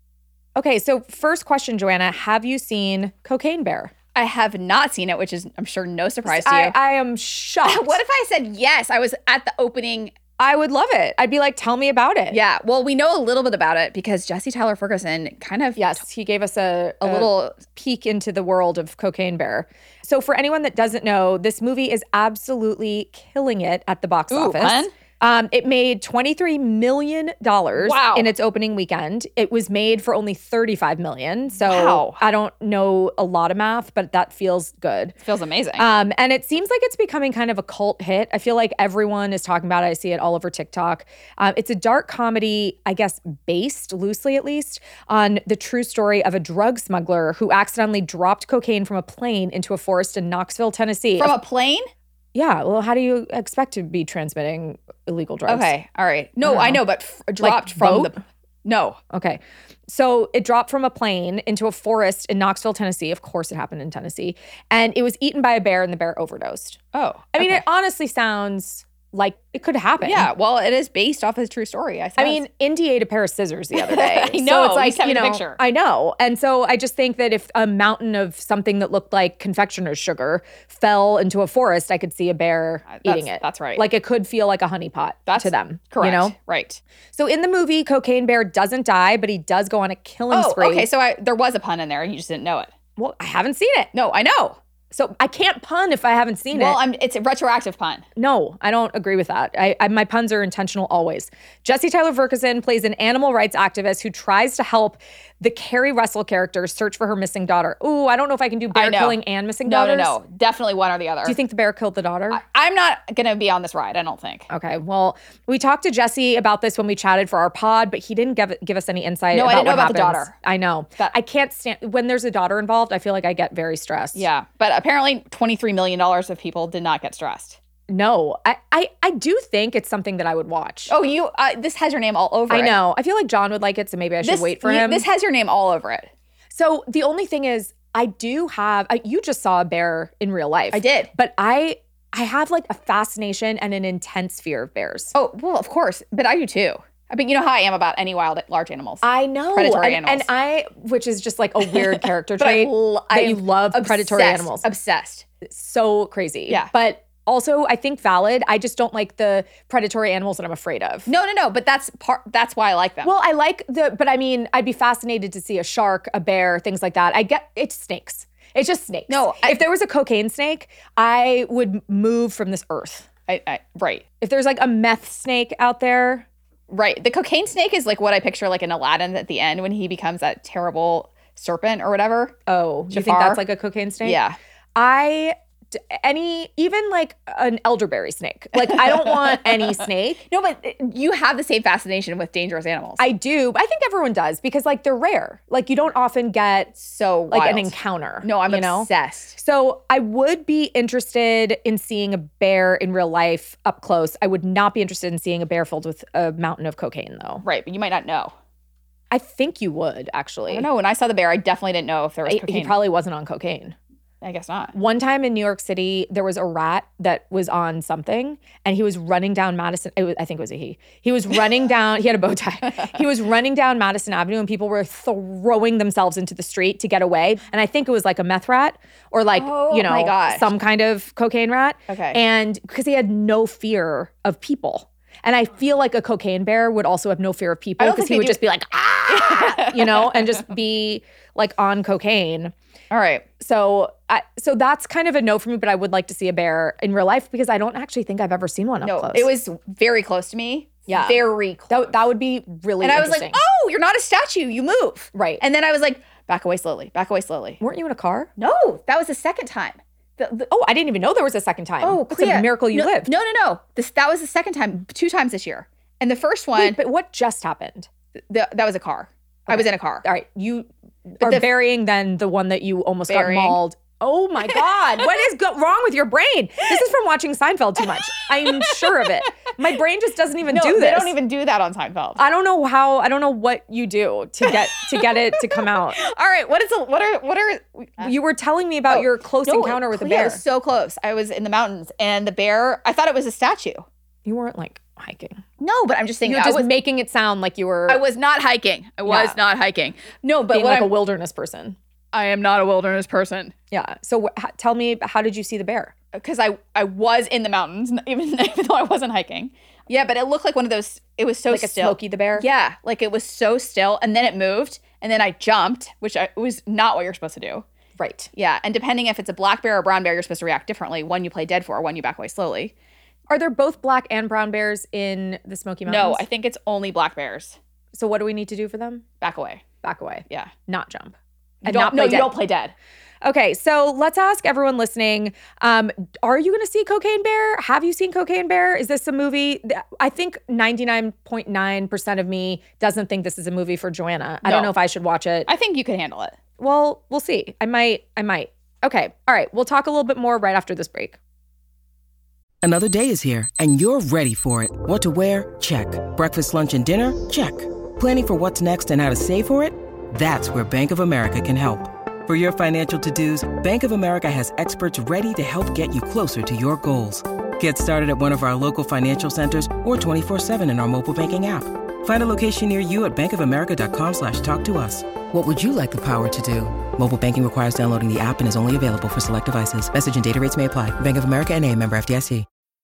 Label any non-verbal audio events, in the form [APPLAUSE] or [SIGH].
Okay, so first question, Joanna, have you seen Cocaine Bear? I have not seen it, which is, I'm sure, no surprise to I, you. I am shocked. [LAUGHS] what if [LAUGHS] I said yes? I was at the opening. I would love it. I'd be like, tell me about it. Yeah. Well, we know a little bit about it because Jesse Tyler Ferguson kind of Yes, he gave us a, a little peek into the world of Cocaine Bear. So, for anyone that doesn't know, this movie is absolutely killing it at the box Ooh, office. fun. Um, it made $23 million Wow. in its opening weekend. It was made for only $35 million. So, Wow. I don't know a lot of math, but that feels good. feels amazing. Um, and it seems like it's becoming kind of a cult hit. I feel like everyone is talking about it. I see it all over TikTok. Um, it's a dark comedy, I guess, based loosely at least on the true story of a drug smuggler who accidentally dropped cocaine from a plane into a forest in Knoxville, Tennessee. From a plane? yeah. Well, how do you expect to be transmitting illegal drugs? Okay. All right. I No, Uh-huh. don't I know. know, but f- dropped from boat? the. No. Okay. So it dropped from a plane into a forest in Knoxville, Tennessee. Of course, it happened in Tennessee. And it was eaten by a bear and the bear overdosed. Oh. I mean, okay. it honestly sounds like it could happen. yeah. Well, it is based off his true story. I, I suppose. mean, Indy ate a pair of scissors the [LAUGHS] other day. I So know. it's You like, sent you me the know, picture. I know. And so I just think that if a mountain of something that looked like confectioner's sugar fell into a forest, I could see a bear Uh, that's- eating it. That's right. Like it could feel like a honeypot That's to them. correct. You know? Right. So in the movie, Cocaine Bear doesn't die, but he does go on a killing Oh, spree. okay. So I, there was a pun in there and you just didn't know it. Well, I haven't seen it. No, I know. So I can't pun if I haven't seen it. well, I'm, it's a retroactive pun. No, I don't agree with that. I, I my puns are intentional always. Jesse Tyler Ferguson plays an animal rights activist who tries to help the Carrie Russell character search for her missing daughter. Ooh, I don't know if I can do bear know. killing and missing No, daughters. no, no. Definitely one or the other. Do you think the bear killed the daughter? I, I'm not going to be on this ride, I don't think. okay. Well, we talked to Jesse about this when we chatted for our pod, but he didn't give give us any insight. No, I about didn't know what about the happens. daughter. I know. That- I can't stand when there's a daughter involved. I feel like I get very stressed. Yeah. But apparently, $23 million of people did not get stressed. No, I I, I do think it's something that I would watch. Oh, you, uh, this has your name all over I it. know. I feel like John would like it, so maybe I should This, wait for you- him. This has your name all over it. So the only thing is, I do have. I, you just saw a bear in real life. I did. but I I have like a fascination and an intense fear of bears. Oh, well, of course. But I do too. I mean, you know how I am about any wild, large animals. I know Predatory and, animals. and I, which is just like a weird character [LAUGHS] but I, trait l- that I you love predatory obsessed- animals. Obsessed. It's so crazy. Yeah. but also I think valid. I just don't like the predatory animals that I'm afraid of. No, no, no. But that's part, that's why I like them. Well, I like the, but I mean, I'd be fascinated to see a shark, a bear, things like that. I get it's snakes. It's just snakes. No, I- if there was a cocaine snake, I would move from this earth. I, I, right. If there's like a meth snake out there, Right. The cocaine snake is like what I picture like in Aladdin at the end when he becomes that terrible serpent or whatever. oh, you think Jafar? that's like a cocaine snake? Yeah. I d- any even like an elderberry snake. Like I don't want [LAUGHS] any snake. No, but uh, you have the same fascination with dangerous animals. I do. but I think everyone does because like they're rare. Like you don't often get so like wild. an encounter. No, I'm you know? obsessed. So I would be interested in seeing a bear in real life up close. I would not be interested in seeing a bear filled with a mountain of cocaine, though. Right, but you might not know. I think you would actually. I don't know. When I saw the bear, I definitely didn't know if there was I- cocaine. he probably wasn't on cocaine. I guess not. One time in New York City, there was a rat that was on something, and he was running down Madison. It was, I think it was a he. He was [LAUGHS] running down. He had a bow tie. He was running down Madison Avenue, and people were throwing themselves into the street to get away. And I think it was like a meth rat, or like Oh you know, my gosh. some kind of cocaine rat. Okay. And because he had no fear of people. And I feel like a cocaine bear would also have no fear of people I don't because think he they would do- just be like, ah, you know, and just be like on cocaine. All right. So, I, so that's kind of a no for me. But I would like to see a bear in real life because I don't actually think I've ever seen one up No, close. it was very close to me. Yeah. Very close. that, that would be really. and I was like, interesting. oh, you're not a statue. You move. right. And then I was like, back away slowly. Back away slowly. weren't you in a car? No, that was the second time. The, the, Oh, I didn't even know there was a second time. oh, it's a Clea, miracle you no, lived. No, no, no. This that was the second time. Two times this year. And the first one, Wait, but what just happened? th- that was a car. I was in a car. All right, you are the- burying then the one that you almost Burying. got mauled. Oh [LAUGHS] my God! what is go- wrong with your brain? This is from watching Seinfeld too much. I'm sure of it. My brain just doesn't even no, do this. they don't even do Ah. that on Seinfeld. I don't know how. I don't know what you do to get to get it to come out. All right, what is the, what are what are You were telling me about Oh, your close No, encounter with a Clea, bear. I was so close. I was in the mountains, and the bear. I thought it was a statue. you weren't like hiking. No, but I'm just saying. You were I just was, making it sound like you were I was not hiking. I was Yeah. not hiking. No, but being what like a I'm, wilderness person. I am not a wilderness person Yeah. So wh- h- tell me, how did you see the bear? because I I was in the mountains, [LAUGHS] even even though I wasn't hiking. Yeah, but it looked like one of those. It was so like a still. Smokey the bear. Yeah, like it was so still, and then it moved, and then I jumped, which I, was not what you're supposed to do. Right. Yeah, and depending if it's a black bear or brown bear, you're supposed to react differently. One you play dead for, one you back away slowly. Are there both black and brown bears in the Smoky Mountains? No, I think it's only black bears. so what do we need to do for them? Back away. Back away. Yeah. Not jump. You And don't, not no, play you dead. don't play dead. Okay, so let's ask everyone listening: um, Are you going to see Cocaine Bear? Have you seen Cocaine Bear? Is this a movie? Th- I think ninety nine point nine percent of me doesn't think this is a movie for Joanna. I don't No. know if I should watch it. I think you could handle it. well, we'll see. I might. I might. Okay. All right. We'll talk a little bit more right after this break. Another day is here, and you're ready for it. What to wear? Check. Breakfast, lunch, and dinner? Check. Planning for what's next and how to save for it? That's where Bank of America can help. For your financial to dos, Bank of America has experts ready to help get you closer to your goals. Get started at one of our local financial centers or 24-7 in our mobile banking app. Find a location near you at bankofamerica.com slash talk to us. What would you like the power to do? Mobile banking requires downloading the app and is only available for select devices. Message and data rates may apply. Bank of America and a member FDIC.